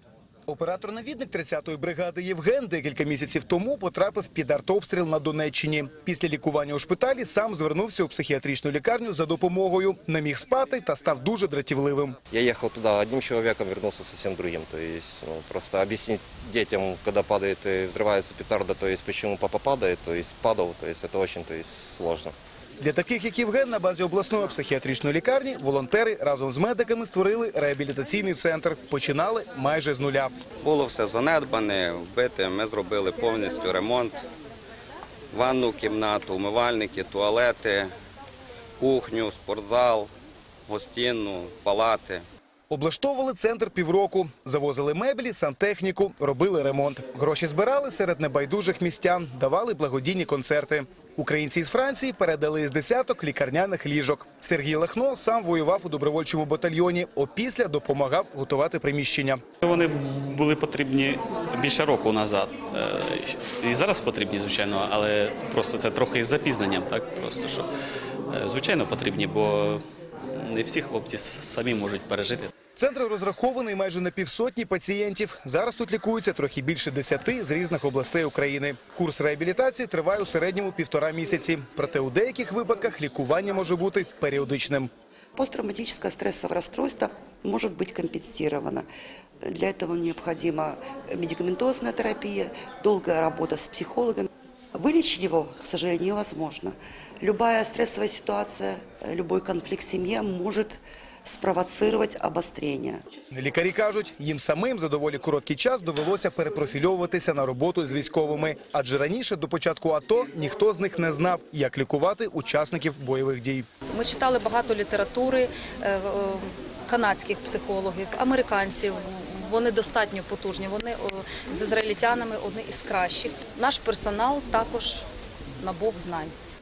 Оператор-навідник 30-ї бригади Євген декілька місяців тому потрапив під артобстріл на Донеччині. Після лікування у шпиталі сам звернувся у психіатричну лікарню за допомогою, не міг спати та став дуже дратівливим. Я їхав туди одним чоловіком, повернувся зовсім другим. Тобто, ну, просто об'яснити дітям, коли падає, э, взривається петарда, тобто, чому папа падає, тобто, падав, тобто, це дуже тобто, складно. Для таких, як Євген, на базі обласної психіатричної лікарні волонтери разом з медиками створили реабілітаційний центр. Починали майже з нуля. Було все занедбане, вбите. Ми зробили повністю ремонт, ванну кімнату, умивальники, туалети, кухню, спортзал, гостинну, палати. Облаштовували центр півроку, завозили меблі, сантехніку, робили ремонт. Гроші збирали серед небайдужих містян, давали благодійні концерти. Українці із Франції передали з десяток лікарняних ліжок. Сергій Лехно сам воював у добровольчому батальйоні. Опісля допомагав готувати приміщення. Вони були потрібні більше року назад. Е, І зараз потрібні, звичайно, але просто це трохи із запізненням, так просто що е, звичайно потрібні, бо не всі хлопці самі можуть пережити. Центр розрахований майже на півсотні пацієнтів. Зараз тут лікується трохи більше десяти з різних областей України. Курс реабілітації триває у середньому півтора місяці. Проте у деяких випадках лікування може бути періодичним. Посттравматическое стрессовое расстройство может быть компенсировано. Для этого необходима медикаментозная терапия, долгая работа с психологом. Вылечить его, к сожалению, невозможно. Любая стрессовая ситуация, любой конфликт в семье может спровоцировать обострение. Лікарі кажуть, їм самим за доволі короткий час довелося перепрофільовуватися на роботу з військовими. Адже раніше до початку АТО ніхто з них не знав, як лікувати учасників бойових дій. Ми читали багато літератури е, е, канадських психологів, американців. Вони достатньо потужні. Вони з ізраїльтянами одні із кращих. Наш персонал також набув знань.